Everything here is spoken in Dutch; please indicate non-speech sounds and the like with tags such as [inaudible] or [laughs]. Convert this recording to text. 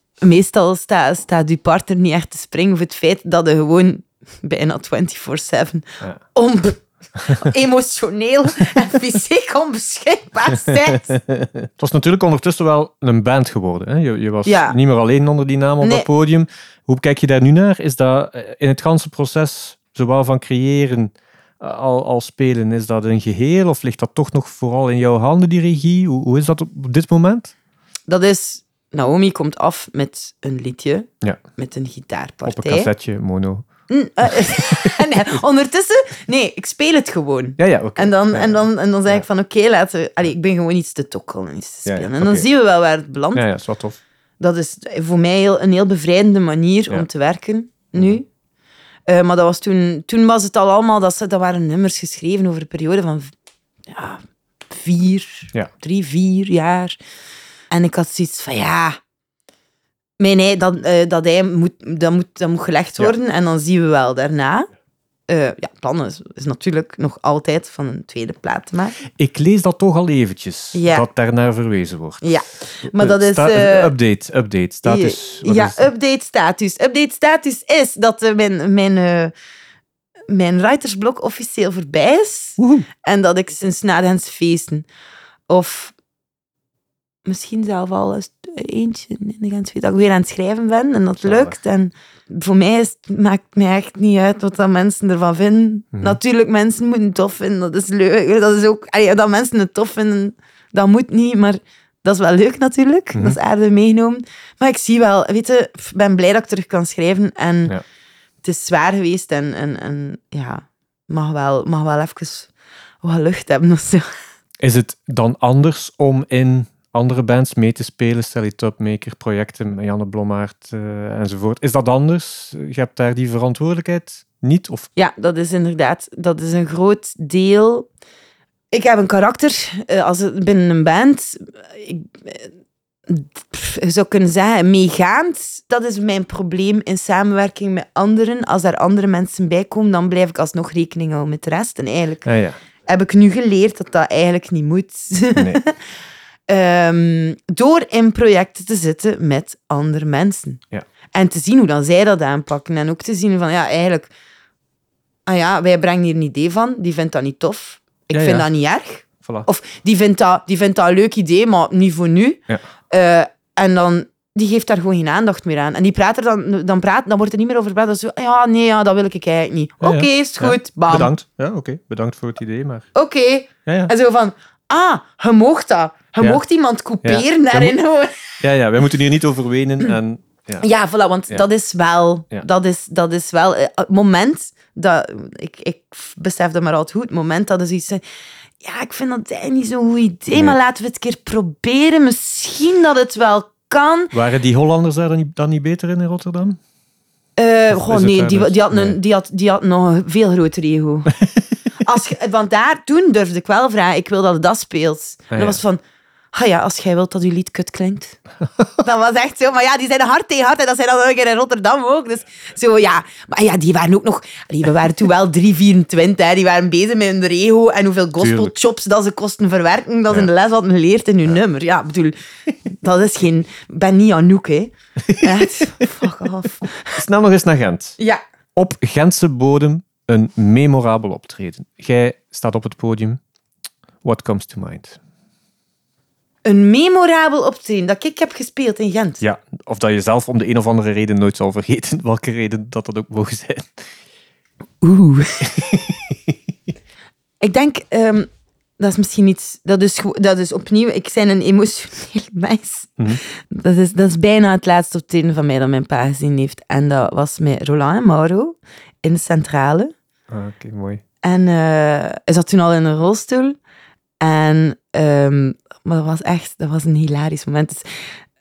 meestal staat staat je partner niet echt te springen voor het feit dat je gewoon bijna 24-7 Ja. om [laughs] emotioneel en fysiek onbeschikbaar bent. [laughs] Het was natuurlijk ondertussen wel een band geworden. Hè? Je, je was Ja. niet meer alleen onder die naam op Nee. dat podium. Hoe kijk je daar nu naar? Is dat eh, in het ganse proces, zowel van creëren eh, al, al spelen, is dat een geheel? Of ligt dat toch nog vooral in jouw handen, die regie? Hoe, hoe is dat op dit moment? Dat is... Naomi komt af met een liedje, Ja. met een Op een gitaarpartij. cassetje, mono. Mm, eh, [laughs] nee, ondertussen, nee, ik speel het gewoon. Ja, ja, oké. En dan, Ja, en dan, en dan zeg ik van, oké, laten we... Allee, ik ben gewoon iets te tokkelen, iets te spelen. En dan zien we wel waar het belandt. Ja, ja, is wat tof. Dat is voor mij een heel bevrijdende manier. Mhm. om te werken, nu. Eh, maar dat was toen, toen was het al allemaal, dat, ze- dat waren nummers geschreven over een periode van ja, vier, Ja. drie, vier jaar. En ik had zoiets van, ja, mijn ei, dat, eh, dat ei moet, dat moet, dat moet gelegd Ja. worden en dan zien we wel daarna. Eh, ja, plannen is, is natuurlijk nog altijd van een tweede plaat te maken. Ik lees dat toch al eventjes, Ja. dat daarnaar verwezen wordt. Ja, maar dat is... Eh, update, update, status. wat ja, is het? update status. Update status is dat eh, mijn, mijn, eh, mijn writersblok officieel voorbij is. Woehoe. En dat ik sinds nadens feesten of misschien zelf al eens eentje in de Gens weet dat ik weer aan het schrijven ben en dat Zalig. lukt. En voor mij is, maakt het mij echt niet uit wat dat mensen ervan vinden. Mhm. Natuurlijk, mensen moeten het tof vinden. Dat is leuk. Dat is ook, allee, dat mensen het tof vinden, dat moet niet, maar dat is wel leuk natuurlijk. Mhm. Dat is aardig meegenomen. Maar ik zie wel, weet je, ik ben blij dat ik terug kan schrijven. En Ja. het is zwaar geweest en, en, en ja, mag wel, mag wel even wat lucht hebben of zo. Is het dan anders om in andere bands mee te spelen, Sally Topmaker, projecten met Janne Blommaert eh, enzovoort. Is dat anders? Je hebt daar die verantwoordelijkheid niet? Of... Ja, dat is inderdaad dat is een groot deel. Ik heb een karakter eh, als het, binnen een band. Ik, eh, pff, je zou kunnen zeggen, meegaand. Dat is mijn probleem in samenwerking met anderen. Als daar andere mensen bij komen, dan blijf ik alsnog rekening houden met de rest. En eigenlijk Ah, ja. heb ik nu geleerd dat dat eigenlijk niet moet. Nee. [laughs] Ehm, door in projecten te zitten met andere mensen. Ja. En te zien hoe dan zij dat aanpakken. En ook te zien van, ja, eigenlijk... Ah ja, wij brengen hier een idee van. Die vindt dat niet tof. Ik Ja, vind ja. dat niet erg. Voilà. Of die vindt, dat, die vindt dat een leuk idee, maar niet voor nu. Eh, en dan... Die geeft daar gewoon geen aandacht meer aan. En die praat er dan, dan, praat, dan wordt er niet meer over gepraat. Dan zo, ja, nee, ja, dat wil ik eigenlijk niet. Oké, is goed. Bam. Bedankt. Ja, oké. Bedankt voor het idee, maar... Oké. Ja, ja. En zo van, ah, je mocht dat. Je Ja. mocht iemand couperen Ja. daarin. hoor. Ja, ja, wij moeten hier niet over wenen. En, ja. Ja, voilà, want Ja. dat is wel... Ja. Dat, is, dat is wel... eh, Het moment dat... Ik, ik besef dat maar altijd goed. Het moment dat is iets... Ja, ik vind dat eigenlijk niet zo'n goed idee, Nee. maar laten we het een keer proberen. Misschien dat het wel kan. Waren die Hollanders daar dan niet, dan niet beter in in Rotterdam? Eh goh, is het nee, die, die, had een, nee. die, had, die had nog een veel groter ego. [laughs] als je, want daar, toen durfde ik wel vragen, ik wil dat het dat speelt. en ja. dat was van, ah ja, als jij wilt dat uw lied kut klinkt. [laughs] dat was echt zo, maar ja, die zijn hard tegen hard en dat zijn dan keer in Rotterdam ook. Dus zo, ja, maar ja, die waren ook nog, allee, we waren toen wel 3, 24, hè, die waren bezig met hun ego en hoeveel gospelchops dat ze kosten verwerken, dat ze Ja. in de les hadden geleerd in hun nummer. Ja, bedoel, dat is geen, ben niet Anouk, hè. [laughs] Echt, fuck off. Snel nog eens naar Gent. Ja, Op Gentse bodem een memorabel optreden. Jij staat op het podium. What comes to mind? Een memorabel optreden dat ik heb gespeeld in Gent. Ja, of dat je zelf om de een of andere reden nooit zal vergeten. [laughs] Welke reden dat dat ook mogen zijn. Oeh. [laughs] ik denk, ehm, dat is misschien iets, dat is, dat is opnieuw, ik ben een emotioneel [laughs] mens. Mhm. dat, is, dat is bijna het laatste optreden van mij dat mijn pa gezien heeft. En dat was met Roland en Mauro in de centrale. Ah, Oké, mooi. En eh hij zat toen al in een rolstoel. En, ehm, maar dat was echt, dat was een hilarisch moment. Dus,